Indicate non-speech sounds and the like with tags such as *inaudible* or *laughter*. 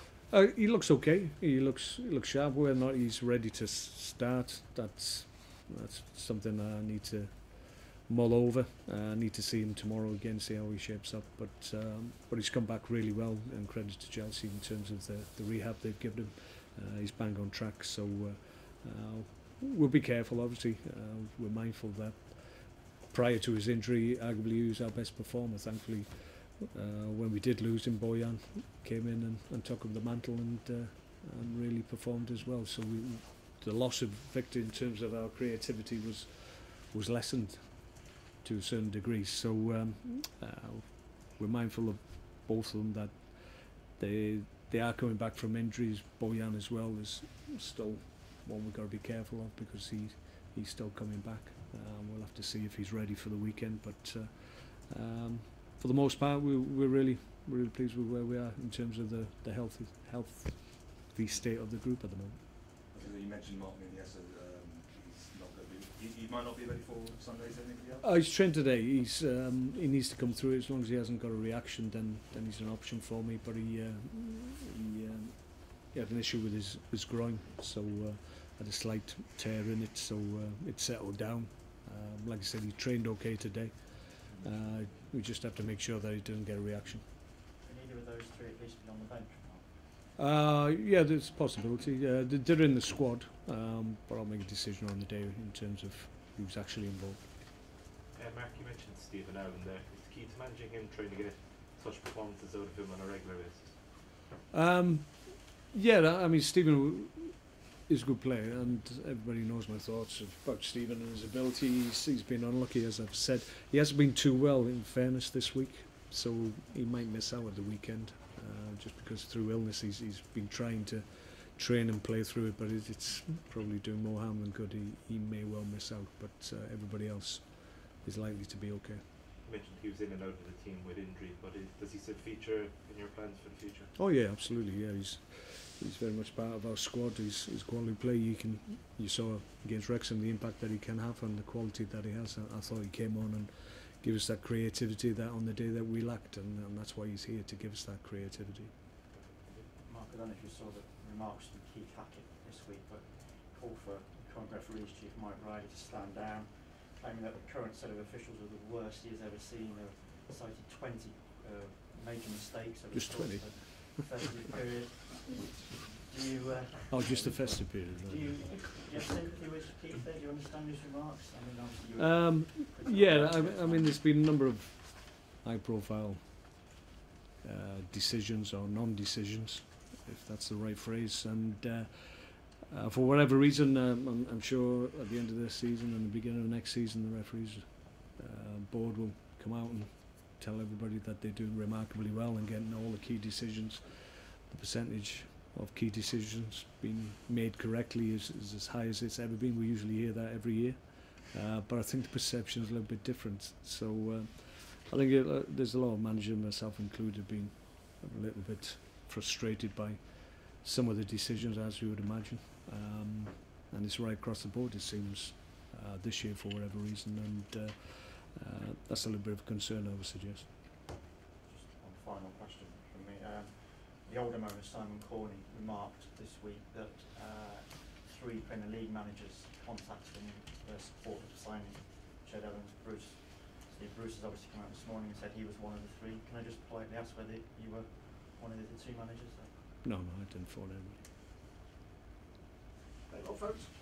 Uh, he looks okay. He looks he looks sharp. Whether or not he's ready to start, that's that's something I need to mull over. Uh, I need to see him tomorrow again, see how he shapes up. But um, but he's come back really well, and credit to Chelsea in terms of the, the rehab they've given him. Uh, he's bang on track. So uh, uh, we'll be careful. Obviously, we're mindful that prior to his injury, arguably he was our best performer. Thankfully, when we did lose him, Bojan came in and, and took up the mantle and and really performed as well. So we, the loss of Victor in terms of our creativity was was lessened to a certain degree. So um, uh, we're mindful of both of them that they they are coming back from injuries. Bojan as well is still one we've got to be careful of because he he's still coming back. Um, we'll have to see if he's ready for the weekend, but. Uh, um, for the most part, we, we're really really pleased with where we are in terms of the, the healthy healthy state of the group at the moment. You mentioned he's going to he, he might not be ready for Sunday's anybody else? Uh, he's trained today. He's um, he needs to come through. As long as he hasn't got a reaction, then then he's an option for me. But he uh, he, um, he had an issue with his his groin, so uh, had a slight tear in it. So uh, it settled down. Um, like I said, he trained okay today. Uh, we just have to make sure that he doesn't get a reaction. Any least be on the bench. Uh, yeah, there's a possibility. Uh, they- they're in the squad, um, but I'll make a decision on the day in terms of who's actually involved. Uh, Mark, you mentioned Stephen Ireland there. Is the key to managing him trying to get such performances out of him on a regular basis? Um, yeah, I mean, Stephen is a good player, and everybody knows my thoughts about Stephen and his ability. He's, he's been unlucky, as I've said. He hasn't been too well, in fairness, this week, so he might miss out at the weekend, just because through illness he's, he's been trying to train and play through it, but it, it's probably doing more harm than good. He, he may well miss out, but uh, everybody else is likely to be okay. You mentioned he was in and out of the team with injury, but is, does he still feature in your plans for the future? Oh yeah, absolutely. Yeah, he's he's very much part of our squad. He's, he's quality play. You can you saw against Wrexham the impact that he can have and the quality that he has. I, I thought he came on and gave us that creativity that on the day that we lacked, and, and that's why he's here to give us that creativity. Mark, I don't know if you saw the remarks from Keith Hackett this week, but called for current referees chief Mike Riley to stand down, claiming that the current set of officials are the worst he has ever seen. They've cited 20 uh, major mistakes over Just the course 20? of the festive period. *laughs* Do you, uh, Oh, just the festive period. do you, do you have sympathy with Keith there? Do you understand his remarks? I mean, obviously you Um, yeah, I. I mean, there's been a number of high-profile uh, decisions or non-decisions, if that's the right phrase, and uh, uh, for whatever reason, um, I'm, I'm sure at the end of this season and the beginning of next season, the referees uh, board will come out and tell everybody that they're doing remarkably well and getting all the key decisions. The percentage of key decisions being made correctly is, is as high as it's ever been. We usually hear that every year. Uh, but I think the perception is a little bit different. So uh, I think it, uh, there's a lot of managers, myself included, being a little bit frustrated by some of the decisions, as you would imagine. Um, and it's right across the board, it seems, uh, this year for whatever reason. And uh, uh, that's a little bit of a concern, I would suggest. Just one final question from me. Um, the Oldham owner, Simon Corney, remarked this week that uh, three Premier League managers contacted him for support of signing Ched Evans, Bruce. Steve Bruce has obviously come out this morning and said he was one of the three. Can I just politely ask whether you were one of the two managers? No, no, I didn't phone anybody. There you go, folks.